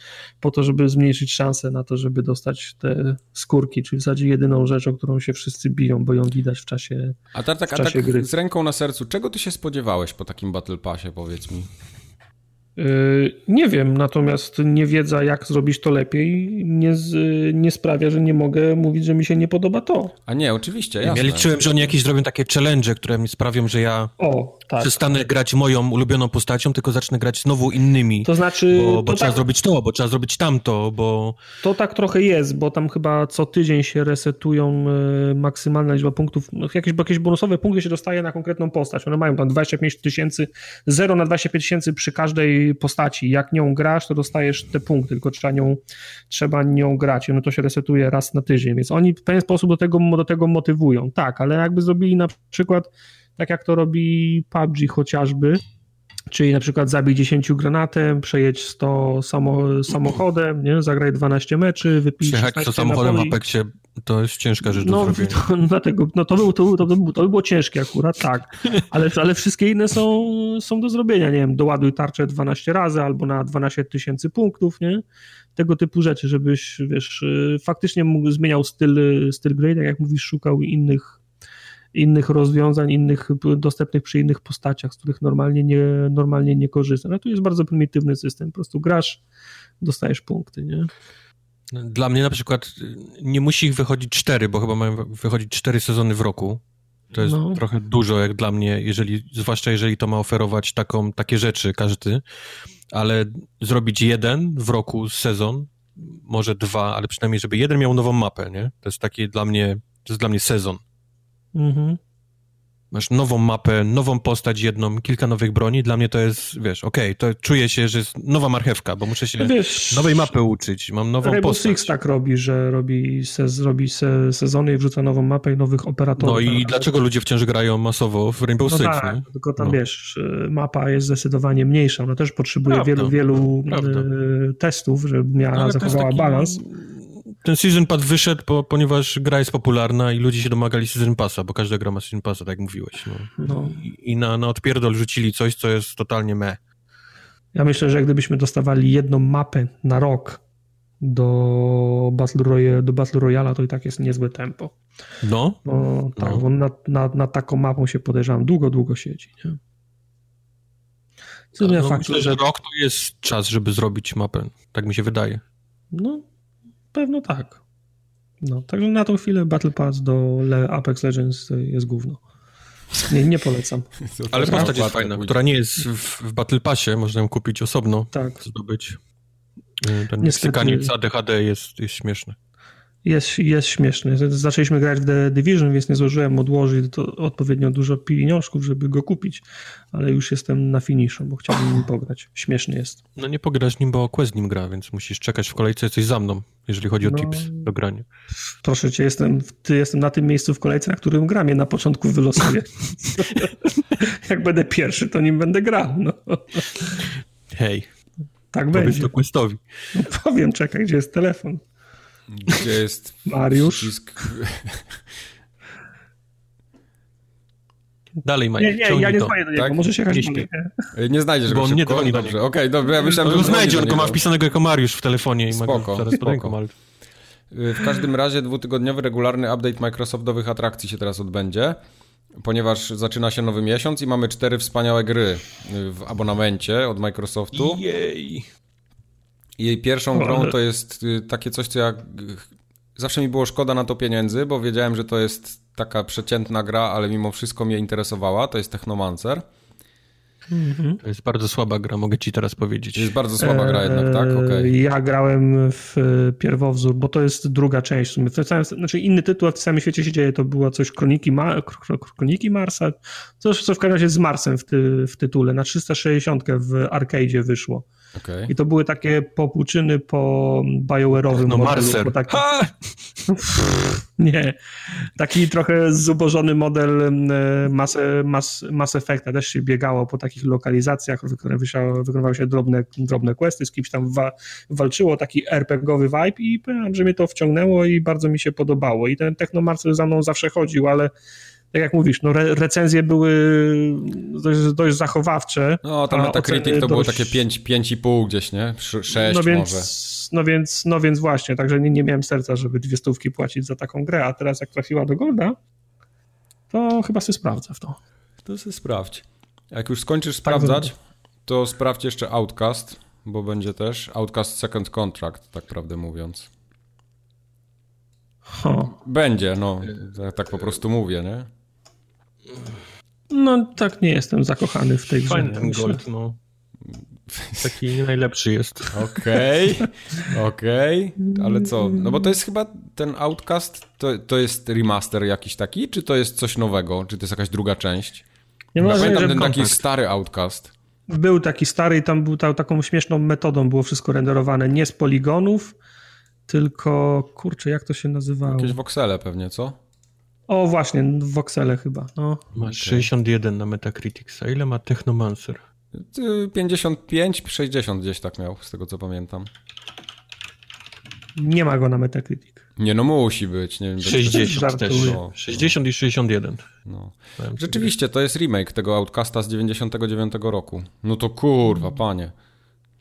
po to, żeby zmniejszyć szanse na to, żeby dostać te skórki, czyli w zasadzie jedyną rzecz, o którą się wszyscy biją, bo ją widać w czasie, a w czasie a tak gry. z ręką na sercu, czego ty się spodziewałeś po takim Battle Passie, powiedz mi? Yy, nie wiem, natomiast niewiedza, jak zrobić to lepiej, nie, z, nie sprawia, że nie mogę mówić, że mi się nie podoba to. A nie, oczywiście, jasne. Ja liczyłem, że oni jakieś zrobią takie challenge, które mi sprawią, że ja o, tak. przestanę grać moją ulubioną postacią, tylko zacznę grać znowu innymi. To znaczy... Bo, bo to trzeba tak, zrobić to, bo trzeba zrobić tamto, bo... To tak trochę jest, bo tam chyba co tydzień się resetują y, maksymalna liczba punktów. No, jakieś, jakieś bonusowe punkty się dostaje na konkretną postać. One mają tam 25 tysięcy, 0 na 25 tysięcy przy każdej postaci. Jak nią grasz, to dostajesz te punkty, tylko trzeba nią, trzeba nią grać. I ono to się resetuje raz na tydzień, więc oni w pewien sposób do tego, do tego motywują. Tak, ale jakby zrobili na przykład tak jak to robi PUBG chociażby, czyli na przykład zabij 10 granatem, przejedź 100 samo, samochodem, nie? zagraj 12 meczy, wypij Przejechać to samochodem w Apexie to jest ciężka rzecz no, do zrobienia. To, dlatego, no to, był, to, to, to, to by było ciężkie akurat, tak, ale, ale wszystkie inne są, są do zrobienia, nie wiem, doładuj tarczę 12 razy albo na 12 tysięcy punktów, nie? Tego typu rzeczy, żebyś, wiesz, faktycznie mógł, zmieniał styl, styl gry, tak jak mówisz, szukał innych innych rozwiązań, innych dostępnych przy innych postaciach, z których normalnie nie, normalnie nie korzysta. No tu jest bardzo prymitywny system, po prostu grasz, dostajesz punkty, nie? Dla mnie na przykład nie musi ich wychodzić cztery, bo chyba mają wychodzić cztery sezony w roku. To jest no. trochę dużo jak dla mnie, jeżeli, zwłaszcza jeżeli to ma oferować taką, takie rzeczy każdy, ale zrobić jeden w roku sezon, może dwa, ale przynajmniej żeby jeden miał nową mapę, nie? To jest taki dla mnie, to jest dla mnie sezon. Mhm. Masz nową mapę, nową postać jedną, kilka nowych broni. Dla mnie to jest, wiesz, okej, okay, to czuję się, że jest nowa marchewka, bo muszę się wiesz, nowej mapy uczyć. Mam nową Rainbow postać. Six tak robi, że robi, sez, robi se, sezony i wrzuca nową mapę i nowych operatorów. No i dlaczego ludzie wciąż grają masowo w Rainbow no Six? Tak, nie? tylko tam no. wiesz, mapa jest zdecydowanie mniejsza. Ona też potrzebuje Prawda. wielu, wielu Prawda. testów, żeby miała, zachowała taki... balans ten Season Pass wyszedł, bo, ponieważ gra jest popularna i ludzie się domagali Season Passa, bo każda gra ma Season Passa, tak jak mówiłeś. No. no. I, I, na, na odpierdol rzucili coś, co jest totalnie me. Ja myślę, że gdybyśmy dostawali jedną mapę na rok do Battle, Royale, do Battle Royale, to i tak jest niezłe tempo. No. no tak, no. bo na, na, na, taką mapą się podejrzewam, długo, długo siedzi. Nie? No, no, myślę, że rok to jest czas, żeby zrobić mapę. Tak mi się wydaje. No, Pewno tak. No, także na tą chwilę Battle Pass do Apex Legends jest gówno. Nie, nie polecam. Ale postać jest fajna, która nie jest w, w Battle Passie, można ją kupić osobno, tak. zdobyć. Ten stykaniec ADHD jest, jest śmieszny jest, jest śmieszny. Zaczęliśmy grać w The Division, więc nie złożyłem odłożyć to odpowiednio dużo pieniążków, żeby go kupić, ale już jestem na finiszu, bo chciałbym nim pograć. Śmieszny jest. No nie pograsz nim, bo Quest nim gra, więc musisz czekać w kolejce, jesteś za mną, jeżeli chodzi o no, tips do grania. Proszę cię, jestem, ty jestem na tym miejscu w kolejce, na którym gram, je na początku wylosuję. Jak będę pierwszy, to nim będę grał. No. Hej. Tak Powiedz będzie. to Questowi. No powiem, czekaj, gdzie jest telefon. Gdzie jest Mariusz? Przycisk... Dalej, Mike. Nie, nie, ja nie dzwonię do niego, tak? może się jechać nie, nie. znajdziesz go Bo on nie dzwoni do Dobrze, okej, okay, dobrze, ja myślałem, że... znajdzie, on go ma wpisanego jako Mariusz w telefonie i spoko, ma zaraz pod ręką, ale... W każdym razie dwutygodniowy, regularny update Microsoftowych atrakcji się teraz odbędzie, ponieważ zaczyna się nowy miesiąc i mamy cztery wspaniałe gry w abonamencie od Microsoftu. Jej. Jej pierwszą grą to jest y, takie coś, co ja... Zawsze mi było szkoda na to pieniędzy, bo wiedziałem, że to jest taka przeciętna gra, ale mimo wszystko mnie interesowała. To jest Technomancer. Mhm. To jest bardzo słaba gra, mogę ci teraz powiedzieć. To jest bardzo słaba gra jednak, tak? Eee, okay. Ja grałem w pierwowzór, bo to jest druga część. W sumie. W całym, znaczy inny tytuł, a w całym świecie się dzieje, to była coś Kroniki, Ma Kroniki Marsa, coś co w każdym razie z Marsem w, ty w tytule. Na 360 w arcade'zie wyszło. Okay. I to były takie popłuczyny po BioWare'owym no, modelu. Taki... nie. Taki trochę zubożony model Mass, Mass, Mass Effecta. Też się biegało po takich lokalizacjach, wykonywały się drobne, drobne questy, z kimś tam wa walczyło, taki RPGowy vibe i powiem, że mnie to wciągnęło i bardzo mi się podobało. I ten Technomancer za mną zawsze chodził, ale tak jak mówisz, no re recenzje były dość, dość zachowawcze. No, tam Metacritic to dość... było takie 5,5 gdzieś, nie? 6 no więc, może. No więc, no więc właśnie, także nie, nie miałem serca, żeby dwie stówki płacić za taką grę, a teraz jak trafiła do Golda, to chyba sobie sprawdzę w to. To sobie sprawdź. Jak już skończysz tak sprawdzać, tak to sprawdź jeszcze Outcast, bo będzie też Outcast Second Contract, tak prawdę mówiąc. Ho. Będzie, no. Tak po prostu mówię, nie? No tak nie jestem zakochany w tej grze. Fajny ten Gold, no. Taki nie najlepszy jest. Okej, okay, okej, okay. ale co? No bo to jest chyba ten Outcast, to, to jest remaster jakiś taki, czy to jest coś nowego? Czy to jest jakaś druga część? Nie ja pamiętam ten taki stary Outcast. Był taki stary i tam był ta, taką śmieszną metodą było wszystko renderowane, nie z poligonów, tylko, kurczę, jak to się nazywało? Jakieś voxele pewnie, co? O, właśnie, Voxele chyba. No. Ma okay. 61 na Metacritic. A ile ma Technomancer? 55, 60 gdzieś tak miał, z tego co pamiętam. Nie ma go na Metacritic. Nie, no musi być. Nie wiem, 60 też. No, 60 i 61. No. Rzeczywiście, to jest remake tego Outcasta z 99 roku. No to kurwa, panie.